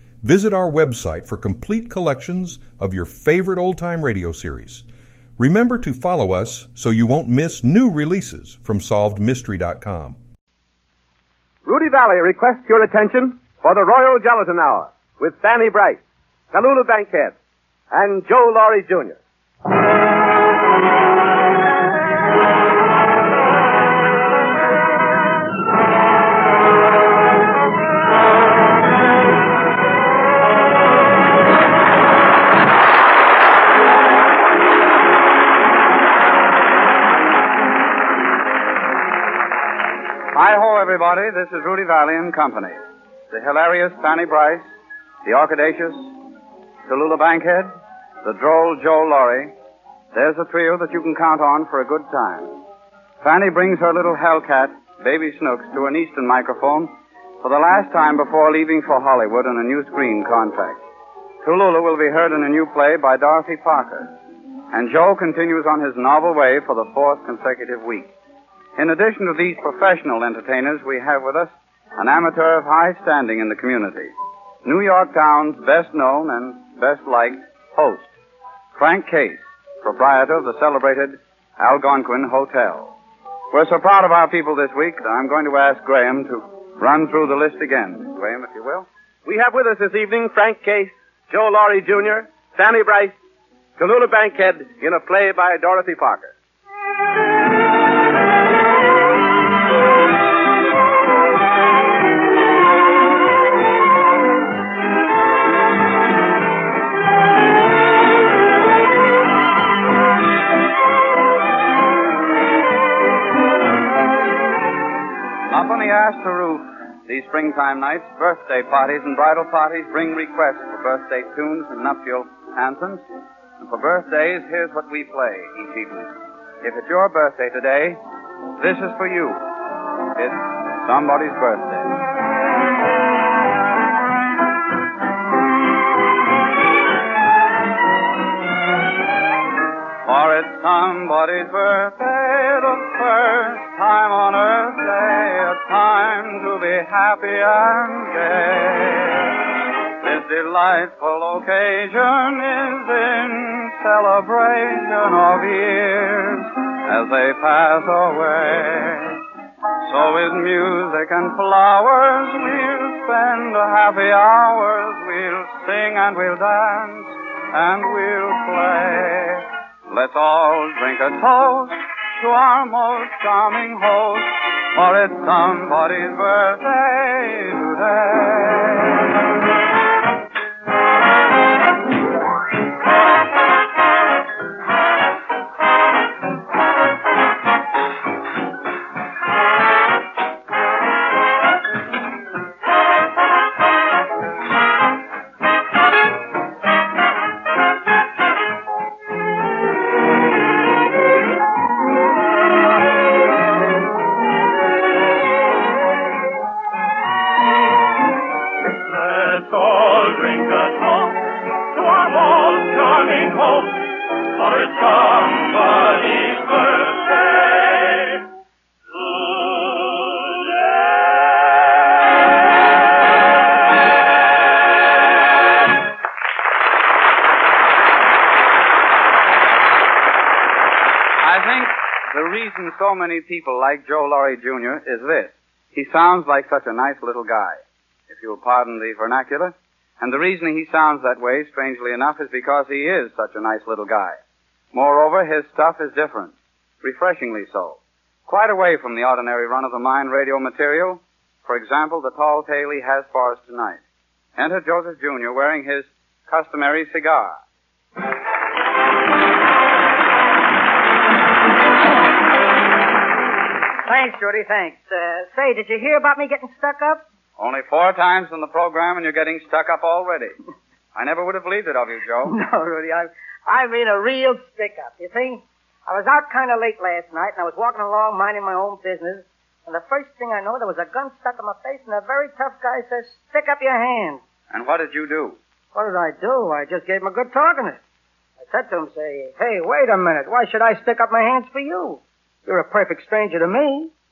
Visit our website for complete collections of your favorite old time radio series. Remember to follow us so you won't miss new releases from SolvedMystery.com. Rudy Vallee requests your attention for the Royal Gelatin Hour with Fanny Brice, Tallulah Bankhead, and Joe Laurie Jr. everybody. This is Rudy Vallee and Company. The hilarious Fanny Brice, the audacious Tallulah Bankhead, the droll Joe Laurie. There's a trio that you can count on for a good time. Fanny brings her little hellcat, Baby Snooks, to an Eastern microphone for the last time before leaving for Hollywood on a new screen contract. Tallulah will be heard in a new play by Dorothy Parker. And Joe continues on his novel way for the fourth consecutive week. In addition to these professional entertainers, we have with us an amateur of high standing in the community. New York Town's best known and best liked host, Frank Case, proprietor of the celebrated Algonquin Hotel. We're so proud of our people this week that I'm going to ask Graham to run through the list again. Graham, if you will. We have with us this evening Frank Case, Joe Laurie Jr., Fanny Brice, Tallulah Bankhead in a play by Dorothy Parker. The roof, these springtime nights, birthday parties and bridal parties bring requests for birthday tunes and nuptial anthems. And for birthdays, here's what we play each evening. If it's your birthday today, this is for you. It's somebody's birthday. For it's somebody's birthday, the first time on earth day, a time to be happy and gay. This delightful occasion is in celebration of years as they pass away. So with music and flowers we'll spend happy hours, we'll sing and we'll dance and we'll play. Let's all drink a toast to our most charming host, for it's somebody's birthday today. Drink a to our charming for somebody's birthday. I think the reason so many people like Joe Laurie Jr. is this. He sounds like such a nice little guy, if you'll pardon the vernacular. And the reason he sounds that way, strangely enough, is because he is such a nice little guy. Moreover, his stuff is different. Refreshingly so. Quite away from the ordinary run-of-the-mine radio material. For example, the tall tale he has for us tonight. Enter Joseph Jr. wearing his customary cigar. Thanks, Rudy, thanks. Uh, say, did you hear about me getting stuck up? Only four times in the program and you're getting stuck up already. I never would have believed it of you, Joe. No, Rudy, I've, I mean a real stick up. You see, I was out kind of late last night, and I was walking along minding my own business, and the first thing I know, there was a gun stuck in my face, and a very tough guy says, "Stick up your hand." And what did you do? What did I do? I just gave him a good talking to. I said to him, "Say, hey, wait a minute. Why should I stick up my hands for you?" You're a perfect stranger to me.